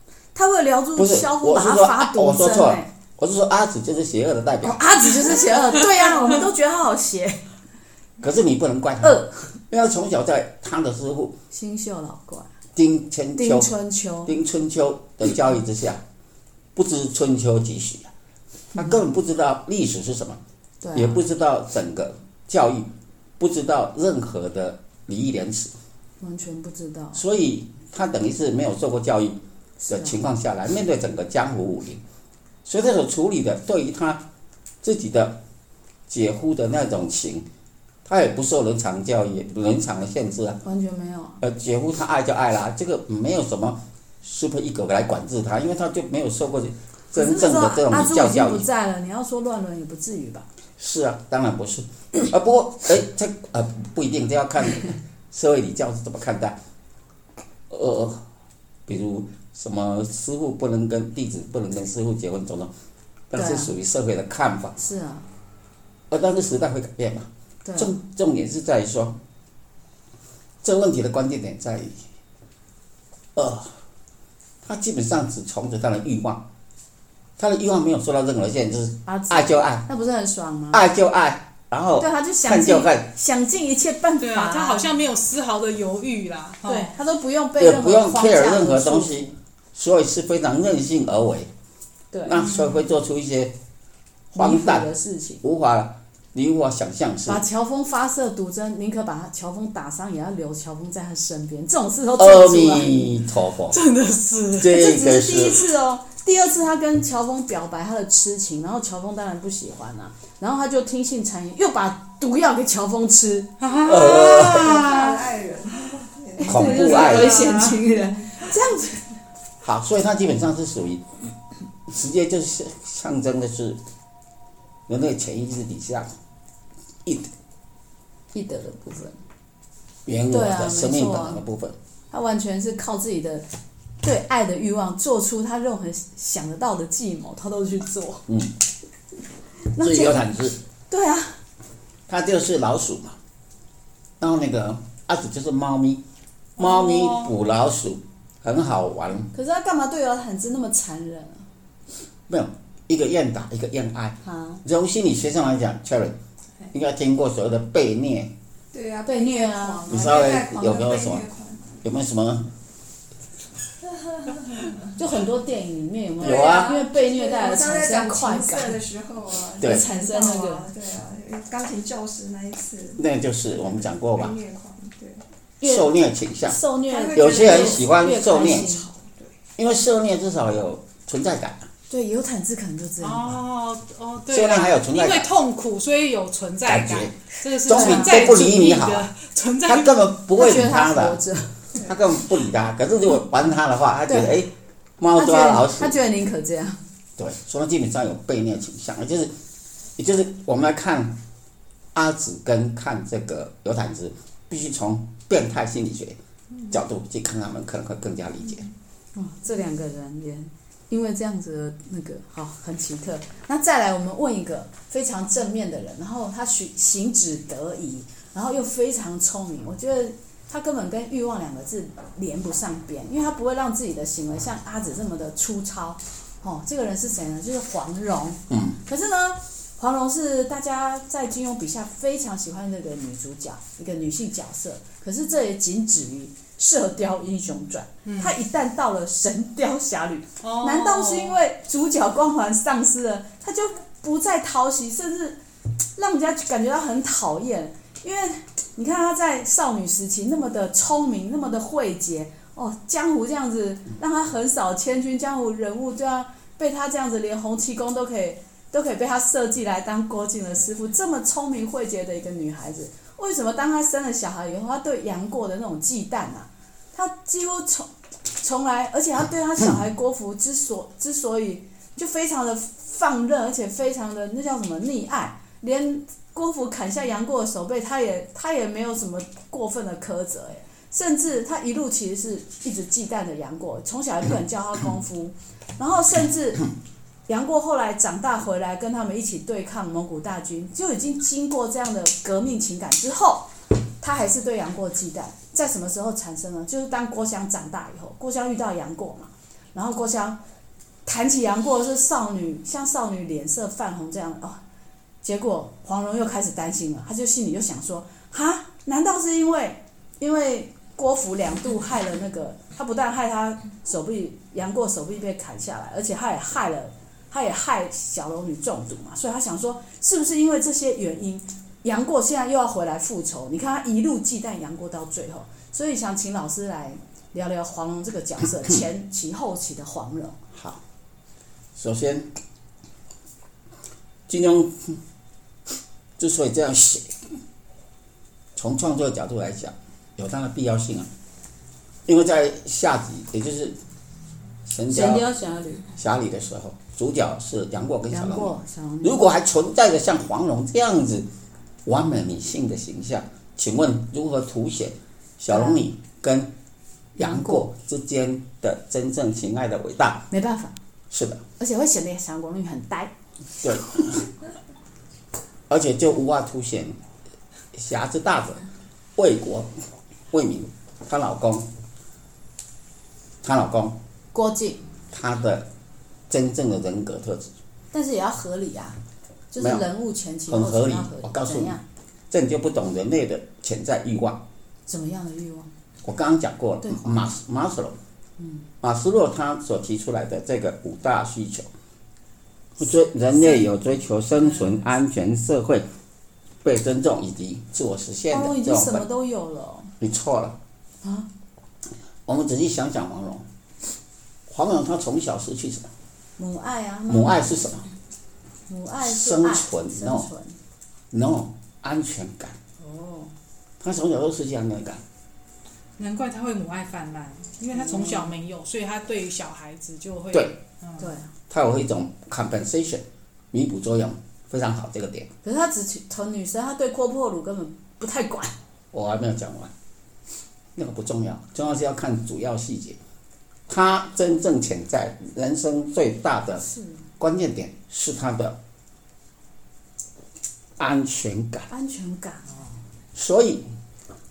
他为了聊住不是萧红，我把是他说发我毒说针错了哎、我是说阿紫就是邪恶的代哦表。阿紫就是邪恶，对 啊，我们都觉得他好邪可是你不能怪他，恶，因为他从小在他的师傅新秀老怪丁千丁秋、春秋，丁春秋的教育之下，不知春秋几许啊，他根本不知道历史是什么，对、也啊，不知道整个教育，不知道任何的礼义廉耻，完全不知道，所以他等于是没有受过教育。是的啊情况下来面对整个江湖武林，所以他所处理的对于他自己的姐夫的那种情，他也不受伦常教育、伦常的限制啊。完全没有，呃，姐夫他爱就爱啦，这个没有什么 super ego 来管制他，因为他就没有受过可是真正那时的这候种阿礼朱教已教经育不。在了，你要说乱伦也不至于吧？是啊，当然不是。啊，不过哎，这呃不一定，这要看社会礼教是怎么看待。呃，比如什么师傅不能跟弟子不能跟师傅结婚，种种，那对是啊属于社会的看法。是啊，呃，但是时代会改变嘛。对啊，重重点是在于说，这个问题的关键点在于，呃，他基本上只从着他的欲望，他的欲望没有受到任何限制，阿紫爱就爱，那不是很爽吗？爱就爱，然后对，他就想看尽就看。想尽一切办法，对啊，他好像没有丝毫的犹豫啦。哦对他都不用被也任不何用框 care 架任何所东束缚西，，所以是非常任性而为，对，那所以会做出一嗯些离荒谱诞、的事情。无法你无法想象的事。把乔峰发射毒针，宁可把他乔峰打伤，也要留乔峰在他身边。这种事都做阿出来，弥陀佛，真的是，这 这只个是第一是次哦。第二次他跟乔峰表白他的痴情，然后乔峰当然不喜欢啦、啊然后他就听信谗言，又把毒药给乔峰吃，大呃爱人，恐这就是怖爱危人。险 情人。这样子好，所以它基本上是属于直接就是象征的是人类潜意识底下一易德的部分，原我对啊的生命没错本啊能的部分。他完全是靠自己的对爱的欲望，做出他任何想得到的计谋，他都去做。 嗯，那所以这有产值。对啊，它就是老鼠嘛，然后那个阿紫就是猫咪，猫咪捕老鼠很好玩，可是他干嘛对姚坦之那么残忍啊？没有一个愿打一个愿挨。啊，从心理学上来讲，Cherry 应该听过所谓的被虐，对呀、被虐啊你稍微有没没有什么有没有什么？就很多电影里面有没有？有啊因为被虐待而产在生讲快情色感，的时候啊，对而产生那个啊，对啊，钢琴教师那一次那就是我们讲过被吧，虐狂，对， 越受虐倾向。受虐，他会有些人喜欢越开受虐，心因为受虐至少有存在感，对，有坦之可能就这样。哦哦，对啊，虽然还有存在因感为痛苦，所以有存在感感觉，这个是终于存在都不主理义你的好存在他根本不会觉理得他活的，着，他根本不理他。可是如果玩他的话，他觉得哎，猫他觉抓得老鼠他，觉得宁可这样。对，所以基本上有被虐倾向，也就是，也就是我们来看阿紫跟看这个尤坦之，必须从变态心理学角度去看他们，可能会更加理解。哇，这两个人也因为这样子的那个好很奇特。那再来，我们问一个非常正面的人，然后他行行止得宜，然后又非常聪明，我觉得他根本跟欲望两个字连不上边，因为他不会让自己的行为像阿紫这么的粗糙。哦，这个人是谁呢？就是黄蓉。嗯，可是呢，黄蓉是大家在金庸笔下非常喜欢的一个女主角，一个女性角色。可是这也仅止于《射雕英雄传》她一旦到了《神雕侠侣》哦难道是因为主角光环丧失了，他就不再讨喜，甚至让人家感觉到很讨厌？因为你看他在少女时期那么的聪明，那么的慧解，哦，江湖这样子让他横扫千军，江湖人物就要被他这样子，连洪七公都可以都可以被他设计来当郭靖的师傅，这么聪明慧解的一个女孩子，为什么当她生了小孩以后，她对杨过的那种忌惮啊，她几乎从从来，而且她对她小孩郭芙之所之所以就非常的放任，而且非常的那叫什么溺爱，连郭芙砍下杨过的手背，她也她也没有什么过分的苛责、欸，甚至她一路其实是一直忌惮着杨过，从小也不肯教他功夫，然后甚至。杨过后来长大回来，跟他们一起对抗蒙古大军，就已经经过这样的革命情感之后，他还是对杨过忌惮。在什么时候产生呢？就是当郭襄长大以后，郭襄遇到杨过嘛，然后郭襄谈起杨过是少女，像少女脸色泛红这样哦。结果黄蓉又开始担心了，她就心里就想说：哈，难道是因为因为郭芙两度害了那个？他不但害他手臂，杨过手臂被砍下来，而且他也害了他也害小龙女中毒嘛，所以他想说，是不是因为这些原因，杨过现在又要回来复仇？你看他一路忌惮杨过到最后，所以想请老师来聊聊黄蓉这个角 色前期后期的黄蓉。好，首先，金庸之所以这样写，从创作角度来讲，有它的必要性啊。因为在下集，也就是《神雕侠侣，侠侣》的时候，主角是杨过跟小杨龙女。过、小龙女，如果还存在着像黄蓉这样子完美女性的形象，请问如何凸显小龙女跟杨过之间的真正情爱的伟大？没办法，是的，而且会显得小龙女很呆。对，而且就无法凸显侠之大者，为国为民。她老公，她老公郭靖，他的真正的人格特质，但是也要合理啊，就是没有人物前期很后合期理要合理。我告诉你怎样这你就不懂人类的潜在欲望。怎么样的欲望？我刚刚讲过了对，嗯马斯马斯洛，马斯洛他所提出来的这个五大需求，追人类有追求生存、安全、社会、被尊重以及自我实现黄的哦蓉已这经种什么本，都有了，你错了啊！我们仔细想想黄蓉，黄蓉她从小失去什么？母爱啊，妈妈母爱是什么母爱是生爱存哦生，no 存。 ？no 安全感，哦，她从小都失去安全感。难怪他会母爱泛滥，因为他从小没有，所以他对于小孩子就会对嗯对啊。它有一种 compensation 弥补作用，非常好这个点，可是他只疼女生，他对郭破乳根本不太管。我还没有讲完，那个不重要，重要是要看主要细节。它真正潜在人生最大的是关键点是它的安全感，安全感哦，所以